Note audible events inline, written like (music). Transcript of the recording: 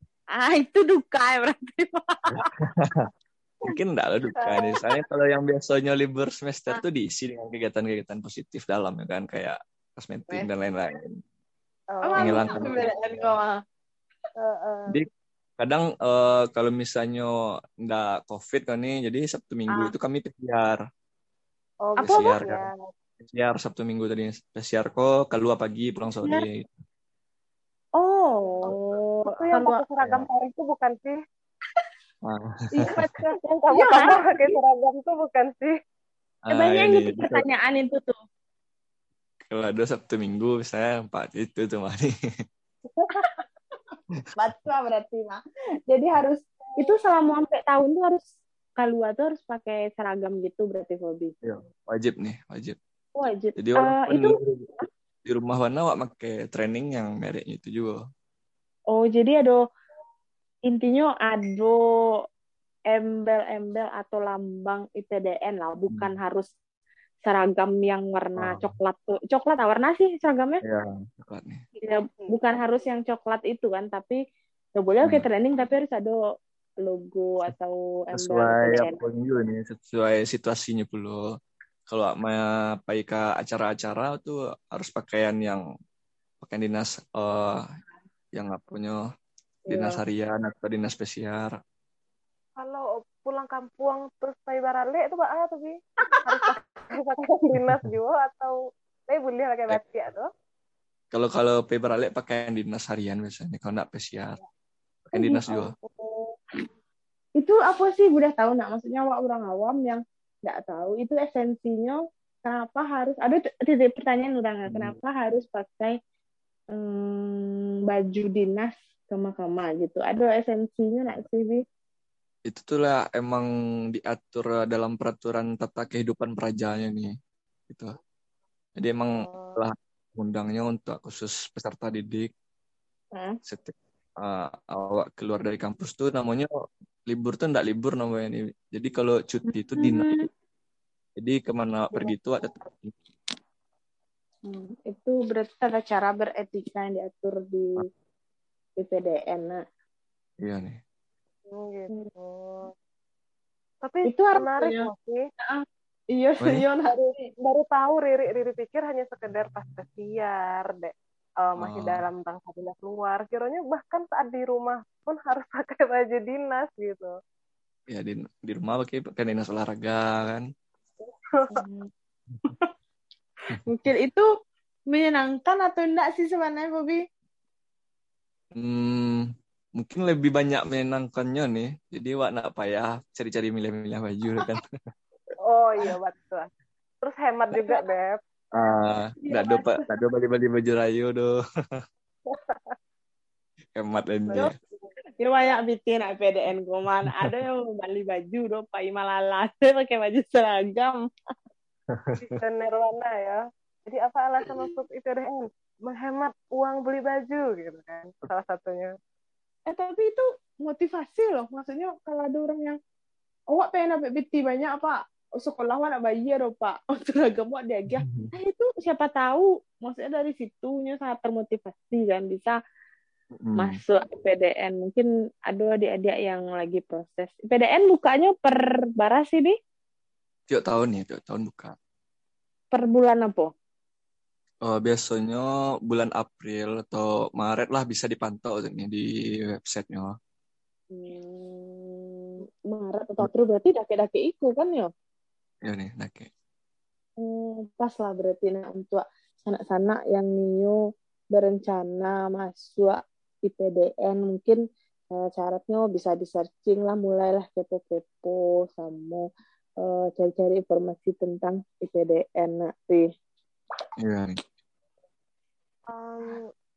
ah itu duka ya berarti (laughs) Mungkin nggak ada duka nih. Soalnya kalau yang biasanya libur semester tuh diisi dengan kegiatan-kegiatan positif dalam ya kan kayak kosmetik dan lain-lain. Oh, Emang Menghilangkan eh. Jadi kadang eh, kalau misalnya nggak covid kan nih, jadi Sabtu Minggu Ah. itu kami PCR, Oh, Apa, gitu apa? ya. PCR Sabtu Minggu tadi PCR kok keluar pagi pulang sore. oh Itu yang kalau pakai seragam hari itu bukan sih? Nah, iya, (laughs) Yang kamu Iya. kamu pakai seragam itu bukan sih? Eh, banyak yang gitu pertanyaan itu tuh Kalau ada Sabtu Minggu saya empat itu tuh mah nih. (laughs) baca berarti mah jadi harus itu selama sampai tahun tuh harus keluar tuh harus pakai seragam gitu berarti Hobi Wajib nih, wajib. wajib Jadi walaupun itu di rumah mana wak pakai training yang mereknya itu juga. oh jadi ada intinya ada embel-embel atau lambang IPDN lah bukan harus seragam yang warna Ah. coklat tuh coklat ah, warna sih seragamnya Ya, coklat nih. Ya, bukan harus yang coklat itu kan tapi ya boleh oke Hmm. training tapi harus ada logo atau embel sesuai apa juga nih sesuai situasinya pula kalau mau pergi ke acara-acara tuh harus pakaian yang pakaian dinas eh yang nggak punya dinas Iya. harian atau dinas spesial Kalau pulang kampung terus pakai barale itu apa tuh bi? Harus pakai pakaian (laughs) dinas juga atau saya boleh pakai batik tuh? kalau kalau paper balik pakaian dinas harian biasanya kalau nggak spesial pakaian Oh, dinas gitu. juga itu apa sih udah tahu nggak maksudnya wak orang awam yang nggak tahu itu esensinya kenapa harus ada titik pertanyaan orang Hmm. kenapa harus pakai hmm, baju dinas kama-kama gitu ada esensinya nggak sih Bi? itu tuh lah emang diatur dalam peraturan tata kehidupan perajanya nih gitu jadi emang Oh. lah undangnya untuk khusus peserta didik Hah? setiap uh, awak keluar dari kampus tuh namanya libur tuh enggak libur namanya nih. Jadi kalau cuti itu dinas. Hmm. Jadi ke mana pergi tuh ada Hmm, itu berarti tata cara beretika yang diatur di IPDN. Nah, iya nih. Hmm, gitu. Tapi Itu harus menarik punya- nggak sih? iya, Oh, iya? nah. Baru tahu Riri Riri pikir hanya sekedar pas pesiar deh. Eh, masih Oh. dalam bangsa dinas luar. Kiranya bahkan saat di rumah pun harus (laughs) pakai baju dinas gitu. Ya di, di rumah pakai pakai dinas olahraga kan. Hmm. (laughs) Mungkin itu menyenangkan atau enggak sih sebenarnya, Bobi? Hmm, mungkin lebih banyak menyenangkannya nih. Jadi wak nak payah cari-cari milih-milih baju kan. (laughs) Oh iya betul. Terus hemat juga, Beb. Ah, pak, enggak ada bali-bali baju rayu doh. (laughs) Hemat aja. Ya banyak bikin IPDN kuman. Ada yang beli baju dong, Pak Imalala (laughs) pakai baju seragam. Nirwana ya. Jadi apa alasan masuk IPDN? Menghemat uang beli baju gitu kan. Salah satunya. Eh tapi itu motivasi loh. Maksudnya kalau ada orang yang awak pengen dapat BT banyak apa sekolah mana bayar loh Pak. Oh, seragam wak diagih. Nah itu siapa tahu maksudnya dari situnya sangat termotivasi kan bisa Hmm. masuk IPDN. Mungkin ada adik-adik yang lagi proses. IPDN bukanya per baras sih, Bi? Tiap tahun nih, tiap tahun buka. Per bulan apa? Oh, biasanya bulan April atau Maret lah bisa dipantau nih di websitenya. Hmm, Maret atau April berarti dake-dake iku kan ya? Ya nih, oke. Hmm, pas lah berarti nah untuk anak-anak yang Nio berencana masuk IPDN mungkin uh, syaratnya bisa di searching lah mulailah kepo-kepo sama uh, cari-cari informasi tentang IPDN nanti. Iya. Um,